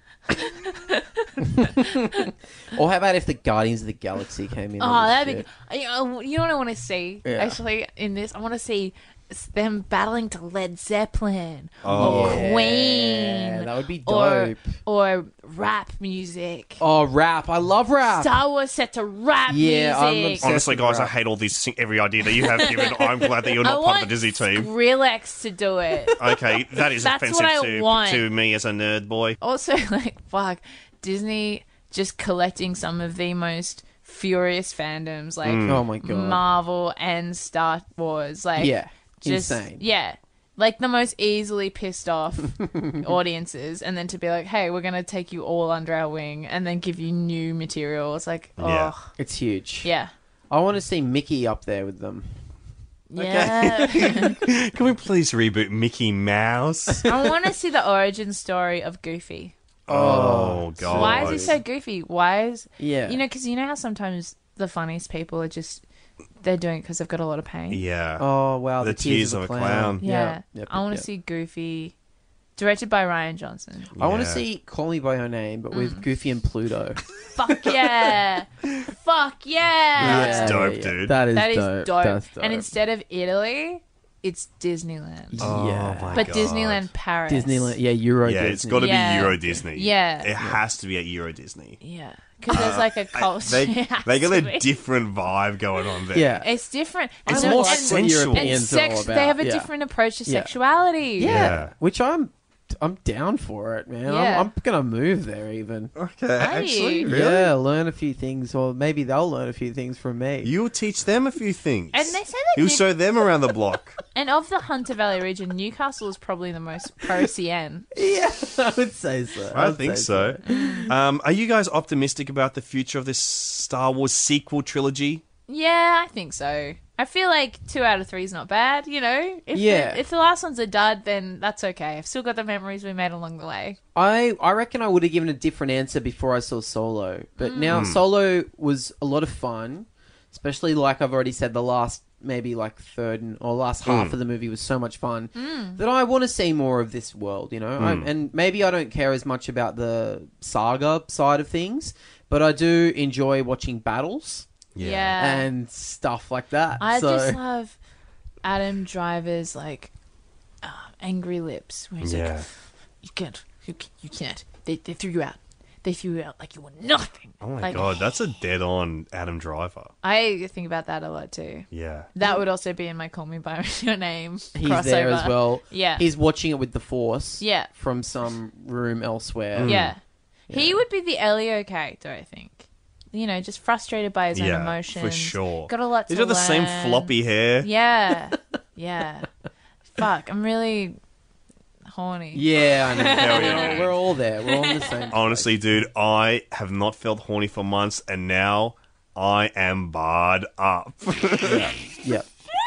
or how about if the Guardians of the Galaxy came in? Oh, that'd be. I- I- You know what I want to see? Yeah. Actually, in this, I want to see s- them battling to Led Zeppelin Oh. or Queen. that would be Or, dope. or rap music. Oh, rap! I love rap. Star Wars set to rap Yeah, I'm music. obsessed. Honestly, guys, I hate all these sing- every idea that you have given. I'm glad that you're I not part of want the Disney team. Relax to do it. Okay, that is That's what I offensive to, want. to me as a nerd boy. also, like, fuck, Disney just collecting some of the most furious fandoms, like Oh my god. Marvel and Star Wars. Like, yeah. just Insane. yeah like the most easily pissed off audiences and then to be like hey we're going to take you all under our wing and then give you new material it's like oh Yeah. yeah It's huge. yeah, I want to see Mickey up there with them. Can we please reboot Mickey Mouse? i want to see the origin story of goofy Oh, God. Why is he so goofy? Why is Yeah. You know, because you know how sometimes the funniest people are just they're doing it because they've got a lot of pain. Yeah. Oh wow, The the, Tears of a Clown. Yeah. Yep, I want to yep. see Goofy, directed by Ryan Johnson. I want Yeah. to see Call Me by Your Name, but Mm. with Goofy and Pluto. Fuck yeah! Fuck yeah! That's dope, dude. That is, That is dope. dope. That's dope. And instead of Italy, it's Disneyland. Oh, yeah. my but God. Disneyland Paris. Disneyland, yeah, Euro. Yeah, it's Disney. got to Yeah. be Euro Disney. Yeah. It has to be at Euro Disney. Yeah. Because there's like a cult. They, It has they got to a be. different vibe going on there. Yeah, It's different. It's And- more and- sensual. And It's sex, they have a different approach to Yeah. sexuality. Yeah. Yeah. which I'm, I'm down for it, man. Yeah. I'm, I'm gonna move there even. Okay, actually, you? Yeah, learn a few things, or maybe they'll learn a few things from me. You'll teach them a few things. And they say that You'll Nick- show them around the block. And of the Hunter Valley region, Newcastle is probably the most pro CN. yeah, I would say so. I would think say so. Um, are you guys optimistic about the future of this Star Wars sequel trilogy? Yeah, I think so. I feel like two out of three is not bad, you know? If Yeah. The, if the last one's a dud, then that's okay. I've still got the memories we made along the way. I, I reckon I would have given a different answer before I saw Solo. But Hmm. now Solo was a lot of fun, especially like I've already said, the last maybe like third and, or last half of the movie was so much fun Hmm. that I want to see more of this world, you know? I, and maybe I don't care as much about the saga side of things, but I do enjoy watching battles Yeah. and stuff like that. I so, just love Adam Driver's, like, uh, angry lips. Where he's Yeah. like, you can't. You, c- you can't. They, they threw you out. They threw you out like you were nothing. Oh my Like, god, that's a dead on Adam Driver. I think about that a lot too. Yeah. That would also be in my Call Me By Your Name Mm. He's crossover. there as well. Yeah. He's watching it with the Force. Yeah. From some room elsewhere. Mm. Yeah. He would be the Elio character, I think. You know, just frustrated by his own yeah. emotions. For sure. Got a lot He's to got the same learn. floppy hair. Yeah. Yeah. Fuck, I'm really horny. Yeah, I know. Hell yeah. We're all- We're all there. We're all on the same. Honestly, dude, I have not felt horny for months and now I am barred up. Yeah.